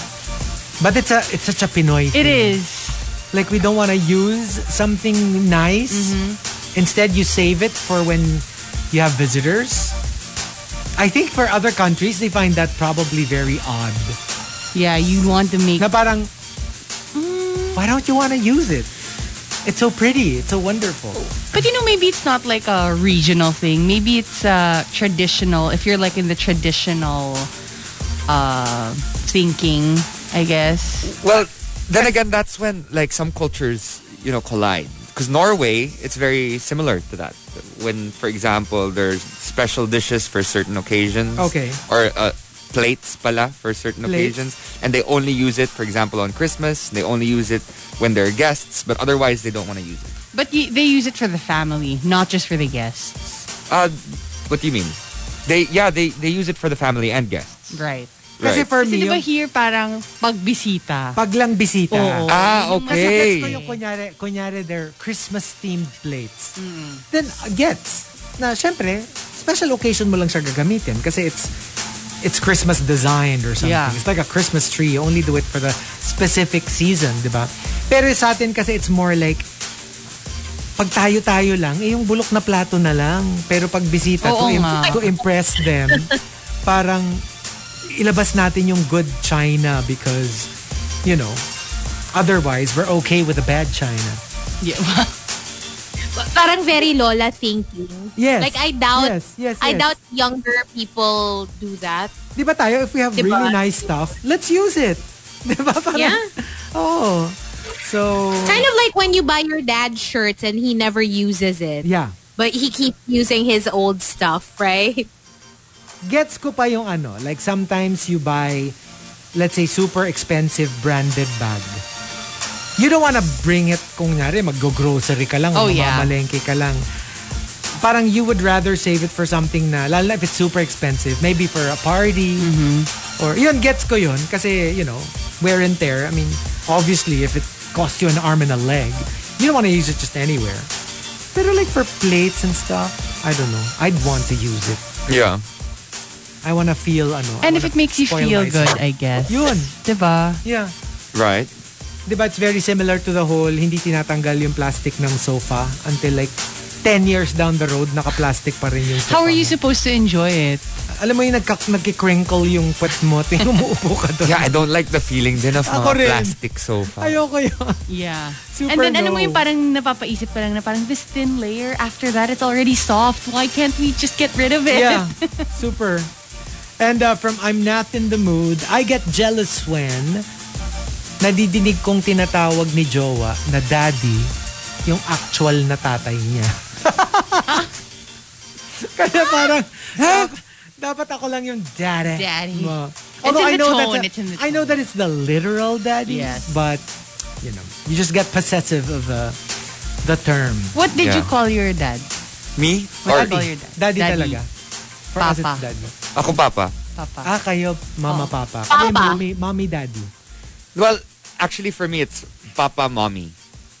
But it's a it's such a Pinoy thing. It is. Like we don't want to use something nice. Mm-hmm. Instead, you save it for when you have visitors. I think for other countries, they find that probably very odd. Yeah, you want to make Na parang, why don't you want to use it? It's so pretty. It's so wonderful. But you know, maybe it's not like a regional thing. Maybe it's uh, traditional. If you're like in the traditional uh, thinking, I guess. Well, then again, that's when like some cultures, you know, collide. Because Norway, it's very similar to that. When, for example, there's special dishes for certain occasions. Okay. Or uh, plates pala for certain Plates. occasions. And they only use it, for example, on Christmas. They only use it when there are guests. But otherwise, they don't want to use it. But y- they use it for the family, not just for the guests. Uh, what do you mean? They yeah they, they use it for the family and guests. Right. Kasi Right. for me, Kasi diba yung here parang pagbisita. pag lang bisita. Oo. ah Kasi gets ko okay. yung kunyari, kunyari their Christmas-themed plates. Then, uh, gets. Na, syempre, special occasion mo lang siya gagamitin kasi it's it's Christmas designed or something. Yeah. It's like a Christmas tree. You only do it for the specific season, di ba? Pero sa atin kasi it's more like pag tayo-tayo lang, eh, yung bulok na plato na lang. Pero pag bisita, to, Oo im- nga. to impress them, parang ilabas natin yung good China because, you know, otherwise, we're okay with the bad China. Yeah. Parang very Lola thinking. Yes. Like I doubt, Yes, yes, I yes. doubt younger people do that. Di ba tayo, if we have Di ba? really nice stuff, let's use it. Di ba? Parang, Yeah. Oh. So, Kind of like when you buy your dad shirts and he never uses it. yeah. But he keeps using his old stuff, right? gets ko pa yung ano, like sometimes you buy, let's say, super expensive branded bag. You don't wanna bring it kung nari mag-grocery ka lang o Oh, yeah. mamamalengke ka lang. Parang you would rather save it for something na, lalo na if it's super expensive, maybe for a party, Mm-hmm. or yun, gets ko yun. Kasi, you know, wear and tear. I mean, obviously, if it costs you an arm and a leg, you don't wanna use it just anywhere. Pero like for plates and stuff, I don't know. I'd want to use it. Yeah. I wanna feel ano. I And if wanna it makes you spoil feel myself. good, I guess. Yun. Diba? Yeah. Right. Diba it's very similar to the whole hindi tinatanggal yung plastic ng sofa until like 10 years down the road, naka-plastic pa rin yung sofa. How are you mo. supposed to enjoy it? Alam mo yung nagka- nagkikrinkle yung puwet mo at yung umuupo ka doon. Yeah, I don't like the feeling din of Ako mga rin. plastic sofa. Ayoko yun. Yeah. Super and then, ano mo no. yung parang napapaisip pa lang na parang this thin layer, after that, it's already soft. Why can't we just get rid of it? Yeah. Super. And uh, from I'm Not In The Mood, I get jealous when nadidinig kong tinatawag ni Jowa na daddy yung actual na tatay niya. Kaya parang, "Hap, dapat ako lang yung daddy. Daddy. mo." It's in Although I the know tone, that's a- it's in the I know that it's the literal daddy, Yes. but you know, you just get possessive of uh, the term. What did Yeah. you call your dad? Me? What Or did you call your dad? Daddy, talaga. For us, it's Papa. daddy. ako papa. Papa. Ah, kayo, mama, Oh. papa. Kami, Papa. mommy, mommy, daddy. Well, actually for me, it's Papa Mommy.